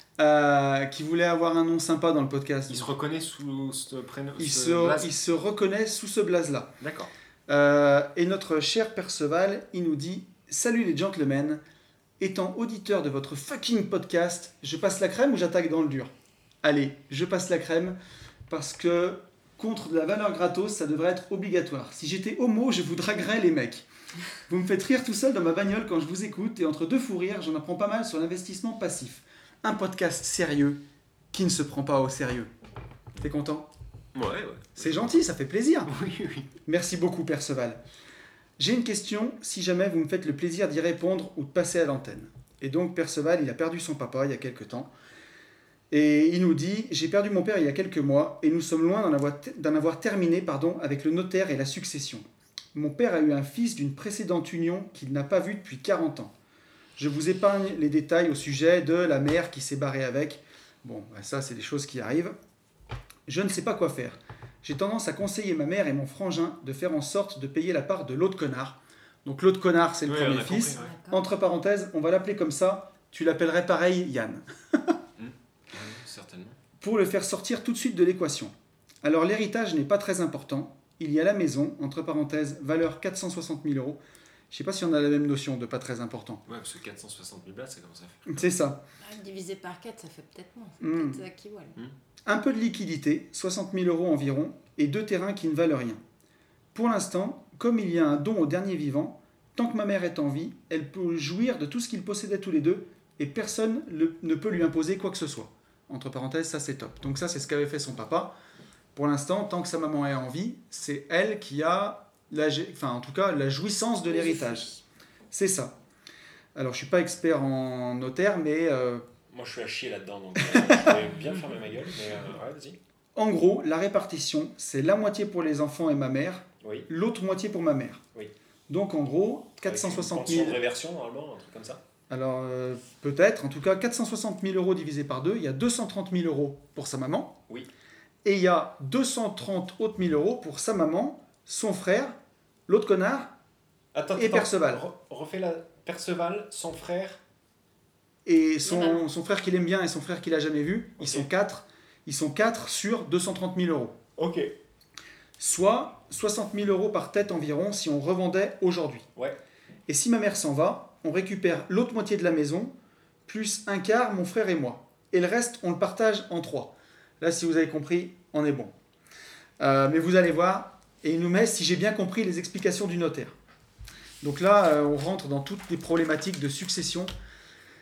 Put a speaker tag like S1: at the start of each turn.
S1: euh, qui voulait avoir un nom sympa dans le podcast.
S2: Il se reconnaît sous ce prénom.
S1: Il
S2: ce
S1: se,
S2: blaze.
S1: il se reconnaît sous ce blaze-là.
S2: D'accord.
S1: Euh, et notre cher Perceval, il nous dit Salut les gentlemen, étant auditeur de votre fucking podcast, je passe la crème ou j'attaque dans le dur Allez, je passe la crème parce que contre de la valeur gratos, ça devrait être obligatoire. Si j'étais homo, je vous draguerais les mecs. Vous me faites rire tout seul dans ma bagnole quand je vous écoute et entre deux fous rires, j'en apprends pas mal sur l'investissement passif. Un podcast sérieux qui ne se prend pas au sérieux. T'es content
S2: Ouais, ouais.
S1: C'est gentil, ça fait plaisir.
S2: Oui, oui.
S1: Merci beaucoup, Perceval. J'ai une question, si jamais vous me faites le plaisir d'y répondre ou de passer à l'antenne. Et donc, Perceval, il a perdu son papa il y a quelques temps. Et il nous dit J'ai perdu mon père il y a quelques mois et nous sommes loin d'en avoir, d'en avoir terminé pardon, avec le notaire et la succession. Mon père a eu un fils d'une précédente union qu'il n'a pas vu depuis 40 ans. Je vous épargne les détails au sujet de la mère qui s'est barrée avec. Bon, bah ça, c'est des choses qui arrivent. Je ne sais pas quoi faire j'ai tendance à conseiller ma mère et mon frangin de faire en sorte de payer la part de l'autre connard Donc l'autre connard, c'est le
S2: Ouais, on
S1: premier
S2: a compris,
S1: fils.
S2: ouais.
S3: D'accord.
S1: Entre parenthèses, on va l'appeler comme ça. Tu l'appellerais pareil, Yann.
S2: Ouais, certainement.
S1: pour le faire sortir tout de suite de l'équation. Alors l'héritage n'est pas très important. Il y a la maison, entre parenthèses, valeur 460 000 euros. Je sais pas si on a la même notion de pas très important.
S2: Ouais, parce que 460 000 blattes, ça commence à faire.
S1: C'est ça.
S2: Oh.
S3: Ah, Divisé par 4, ça fait peut-être moins. C'est
S1: Hmm.
S3: peut-être ça qui vole.
S1: Un peu de liquidité, 60 000 euros environ, et deux terrains qui ne valent rien. Pour l'instant, comme il y a un don au dernier vivant, tant que ma mère est en vie, elle peut jouir de tout ce qu'ils possédaient tous les deux, et personne le- ne peut lui imposer quoi que ce soit. Entre parenthèses, ça c'est top. Donc ça c'est ce qu'avait fait son papa. Pour l'instant, tant que sa maman est en vie, c'est elle qui a, la, gé- enfin en tout cas, la jouissance de l'héritage.
S4: Ah,
S1: C'est ça. Alors je suis pas expert en notaire, mais euh,
S2: Moi, je suis à chier là-dedans, donc euh, je vais bien fermer ma gueule. Mais euh, ouais, vas-y.
S1: en gros, la répartition, c'est la moitié pour les enfants et ma mère,
S2: Oui.
S1: l'autre moitié pour ma mère.
S2: Oui.
S1: Donc en gros,
S2: Avec
S1: 460
S2: une pension
S1: 000.
S2: de réversion, normalement, un truc comme ça.
S1: Alors euh, peut-être, en tout cas, 460 000 euros divisé par deux, il y a 230 000 euros pour sa maman.
S2: Oui.
S1: Et il y a 230 autres 1000 euros pour sa maman, son frère, l'autre connard
S2: Attends,
S1: Et
S2: attends,
S1: Perceval.
S2: re- refais la Perceval, son frère.
S1: et
S4: Les
S1: son,
S4: mamans.
S1: son frère qu'il aime bien et son frère qu'il a jamais vu. Ils
S2: Ok.
S1: sont quatre. Ils sont quatre sur 230 000 euros.
S2: Ok.
S1: soit 60 000 euros par tête environ si on revendait aujourd'hui.
S2: Ouais.
S1: Et si ma mère s'en va, on récupère l'autre moitié de la maison, plus un quart, mon frère et moi. Et le reste, on le partage en trois. Là, si vous avez compris, on est bon. Euh, mais vous allez voir, et il nous met, si j'ai bien compris, les explications du notaire. Donc là, euh, on rentre dans toutes les problématiques de succession.